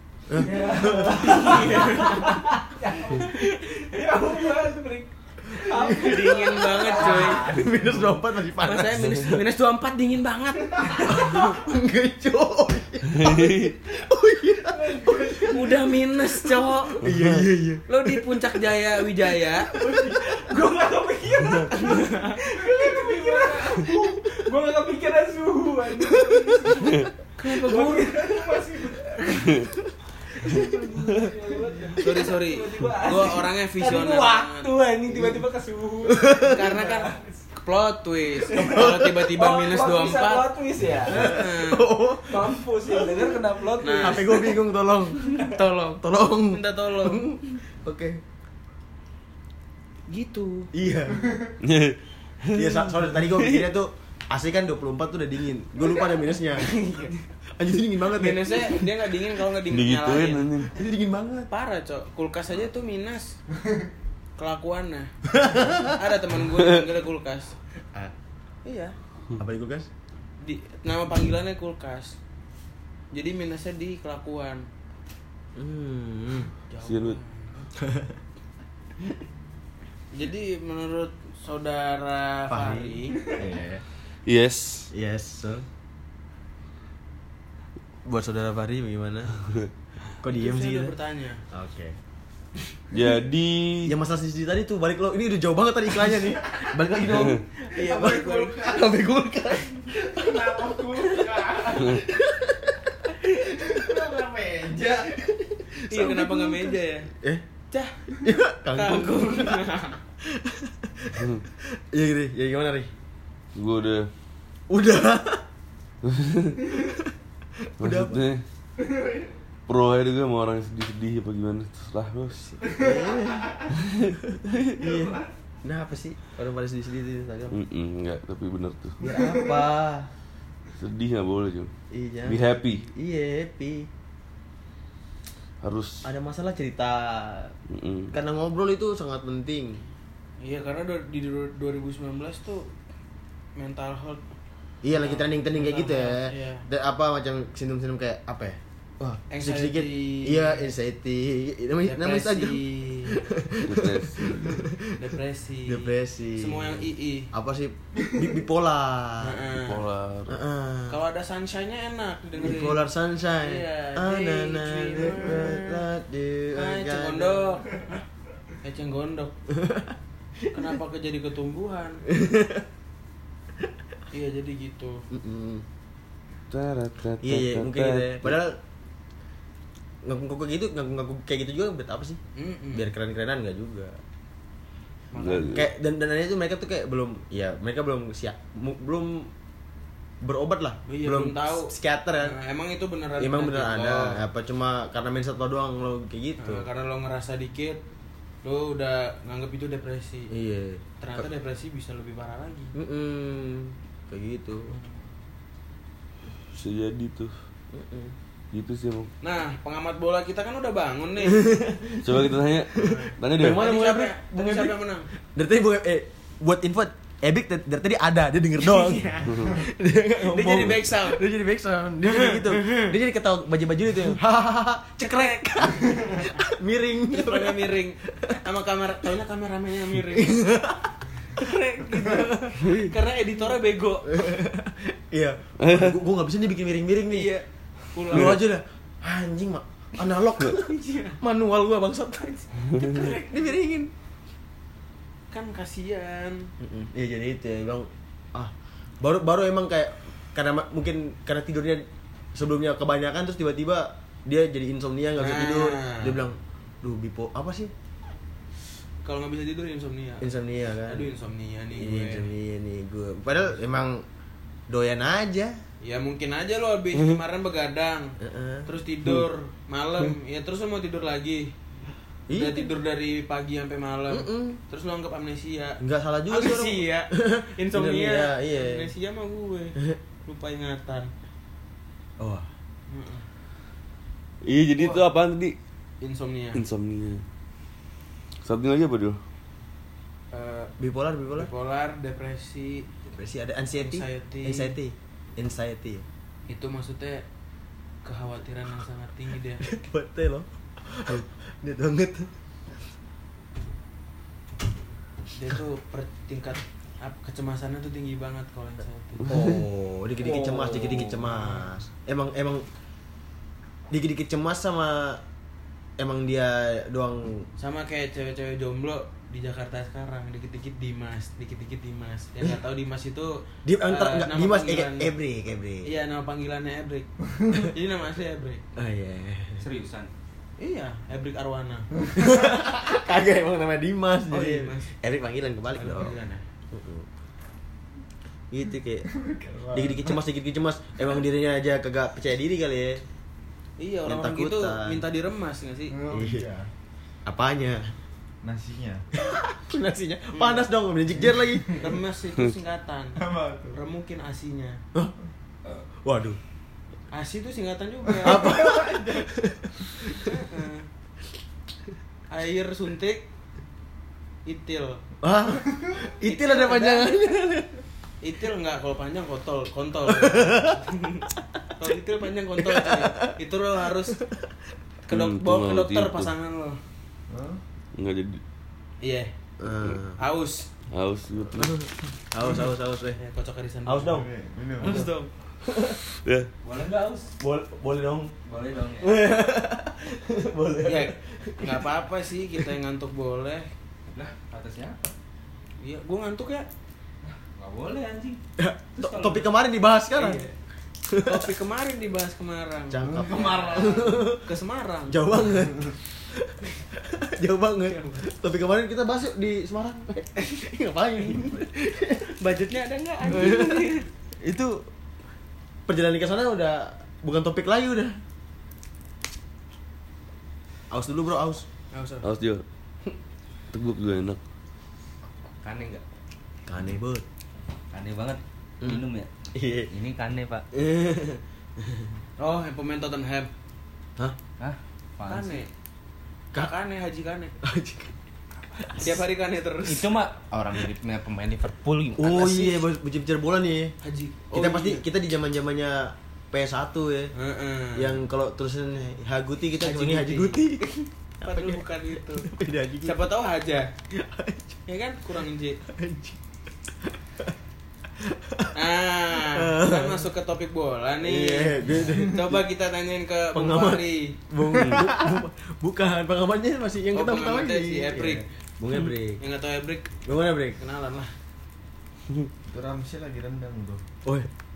Ya, apaan, Brik? dingin banget coy minus 24 masih mas saya minus minus 24 dingin banget Oh enggak coy iya. udah minus cowok iya iya iya lo di puncak jaya wijaya Gue gak kepikiran Gue gak kepikiran Gue gak kepikiran suhu anjing. kenapa Gua gue kira lu masih sorry sorry gue orangnya Tadi visioner waktu anjing tiba-tiba ke suhu banget. karena kan plot twist kalau tiba-tiba Oh, minus plot twist, 24 plot twist ya eh, Oh, Kampus yang denger kena plot twist HP gue bingung tolong tolong tolong minta tolong oke gitu iya iya sa- sorry tadi gue mikirnya tuh AC kan 24 tuh udah dingin gue lupa ada minusnya anjir dingin banget ya minusnya dia nggak dingin kalau nggak dingin digituin nyalain anjing ini dingin banget parah cok kulkas aja tuh minus kelakuannya ada teman gue panggilnya kulkas Ah, iya apa di kulkas di nama panggilannya kulkas jadi minusnya di kelakuan hmm si Lut jadi menurut saudara Fahri. Fahri Iya. yes yes so. buat saudara Fahri bagaimana kok Oh, diem saya sih udah kita? oke bertanya jadi Ya masalah sisi tadi tuh balik lo ini udah jauh banget tadi iklannya nih. Balik lagi dong. Iya balik balik. Sampai kulkas. Kenapa kulkas? Kenapa meja? iya kenapa nggak meja ya Kan. Eh, cah ya, kangkung. kangkung Iya gini, ya gimana ri? gue udah Udah. Udah apa? maksudnya pro aja gue mau orang sedih-sedih apa gimana terserah lu Iya. Mm. Nah apa sih orang pada sedih sedih di Instagram? Mm-mm, enggak tapi bener tuh Biar apa? sedih nggak boleh cuy Iya. be happy Iya, pi. harus Ada masalah cerita. Mm-mm. Karena ngobrol itu sangat penting. iya karena du- di du- 2019 tuh mental health Iya lagi trending trending kayak gitu ya. Iya. Dan apa macam sindrom sindrom kayak apa ya? Wah, Anxiety. sedikit Iya, anxiety. Namanya namanya Instagram. depresi depresi depresi Depresi. semua yang ii Apa sih? Bi- Bipolar. Heeh. polar Heeh. kalau ada sunshine-nya enak dengerin Ah, Bipolar sunshine. Iya, Ah, na, na, daydreamer. na, na, eh na, cenggondok eh cenggondok kenapa ke jadi ketumbuhan iya jadi gitu Mm-mm. Tarat, tat, Iya, iya, tat, mungkin tat. gitu ya. Padahal ngaku-ngaku gitu, ngaku-ngaku kayak gitu juga buat apa sih? Mm-mm. Biar keren-kerenan nggak juga. Enggak, enggak. kayak dan dan itu mereka tuh kayak belum ya mereka belum siap mu- belum berobat lah Iya, belum tahu. psikiater kan Nah, emang itu beneran emang bener penyakit ada lo. apa cuma karena main satu doang lo kayak gitu Nah, karena lo ngerasa dikit lo udah nganggep itu depresi iya ternyata depresi bisa lebih parah lagi Mm-mm. kayak gitu bisa jadi tuh Mm-mm. gitu sih emang nah pengamat bola kita kan udah bangun nih coba kita tanya tanya deh Bagaimana? Mana Tadi Bung siapa, ya? Ebrik? Bung tadi siapa Ebrik? yang menang dari tadi bu- eh buat info Ebik dari, dari tadi ada dia denger doang dia, nggak Iya. dia ngomong. jadi back sound dia jadi backsound dia kayak gitu dia jadi ketawa baju-baju itu hahaha cekrek miring terus pada miring sama kamera taunya kameramennya yang miring Keren gitu karena editornya bego iya Gua- gua nggak bisa nih bikin miring-miring nih iya pulang Iya. lu aja dah anjing mak analog manual gua bangsat dibiringin kan kasihan iya jadi itu ya bang ah baru baru emang kayak karena ma- mungkin karena tidurnya sebelumnya kebanyakan terus tiba-tiba dia jadi insomnia nggak bisa Nah. tidur dia bilang duh bipo apa sih kalau nggak bisa tidur insomnia insomnia kan aduh insomnia nih Iya, gue insomnia nih gue padahal emang doyan aja ya mungkin aja lo habis kemarin begadang Mm-hmm. Heeh. Mm. terus tidur malam ya terus lo mau tidur lagi Iya. Udah tidur dari pagi sampai malam Mm-mm. terus lo anggap amnesia nggak salah juga sih orang- amnesia insomnia iya amnesia mah gue lupa ingatan oh Mm-mm. iya jadi itu apaan tadi Iya. insomnia insomnia satu lagi apa dulu Eh, bipolar bipolar bipolar depresi depresi ada anxiety Anxiety. anxiety anxiety itu maksudnya kekhawatiran yang sangat tinggi dia bete loh net banget dia tuh per tingkat ap- kecemasannya tuh tinggi banget kalau yang saya tuh. Oh, dikit-dikit cemas, dikit-dikit cemas. Emang emang dikit-dikit cemas sama emang dia doang sama kayak cewek-cewek jomblo di Jakarta sekarang dikit-dikit Dimas dikit-dikit Dimas yang nggak tahu Dimas itu di eh, antar enggak nama Dimas eh, panggilan- Ebri, Ebri. iya nama panggilannya Ebrik jadi nama asli Ebrik Oh iya. Seriusan. iya Ebrik Arwana Kagak emang nama Dimas Oh, jadi. iya, Mas. Ebri panggilan kebalik Nama dong. panggilannya. Mm-mm. Gitu kayak dikit-dikit cemas, dikit-dikit cemas. Emang dirinya aja kagak percaya diri kali ya. iya Yang orang-orang gitu takutan. minta diremas nggak sih Oh, iya. Apanya? Nasinya. Nasinya panas dong, magic jar lagi. remes itu singkatan Apa tuh? remukin asinya Hah? Waduh. asi itu singkatan juga apa air suntik itil Hah? Itil ada panjangannya. itil enggak kalau panjang kontol kontol kalau itil panjang kontol cuy. itu lo harus ke dok Hmm, bawa ke tulang dokter itil. pasangan lo Hah? nggak jadi iya Eh, haus haus gue tuh Haus, haus, haus, weh. ya, kocok irisan Haus dong. Oke, Minum. haus dong ya Boleh nggak Us? Boleh, boleh dong. Boleh dong ya. Boleh. ya nggak apa-apa sih kita yang ngantuk boleh Lah, atasnya apa? iya gue ngantuk ya Nggak boleh anjing. Ya, To- Topik kemarin dibahas sekarang. Iya. topik kemarin dibahas kemarang Cakep. ke Semarang Jauh banget. Jauh banget. Iya, Topik kemarin kita bahas yuk di Semarang. Ngapain? budgetnya ada nggak Itu perjalanan ke sana udah bukan topik lagi udah. Aus dulu, Bro, aus. nggak usah Oh. haus dia teguk gue enak Kane enggak? Kane, Bud. Aneh banget. Hmm. Minum ya. Iya. Ini kane, Pak. oh yang pemain Tottenham Hah? Hah? Apaan sih? Kane Ka- Kane Haji Kane tiap hari Kane terus Itu mah orang miripnya pemain Liverpool gimana Oh sih? iya, bocil-bocil bola nih. Haji Kita Oh, pasti iya. kita di zaman-zamannya PS1 ya. Heeh. Yang kalau tulisan Haguti kita Haji cuma Haji Guti. Guti. padahal bukan itu Beda Haji Guti. siapa tahu Haja ya kan kurang J ah kita masuk ke topik bola Eh. Iya, nih beda. coba kita tanyain ke Bung Pengamat. Fahri. Bung, bu- bukan pengamannya masih yang Oh, kita tahu Iya. pengamannya si Ebrik. Bung Ebrik. yang nggak tahu Ebrik Bung Ebrik. kenalan lah Itu Ramsey lagi rendang tuh. Oi.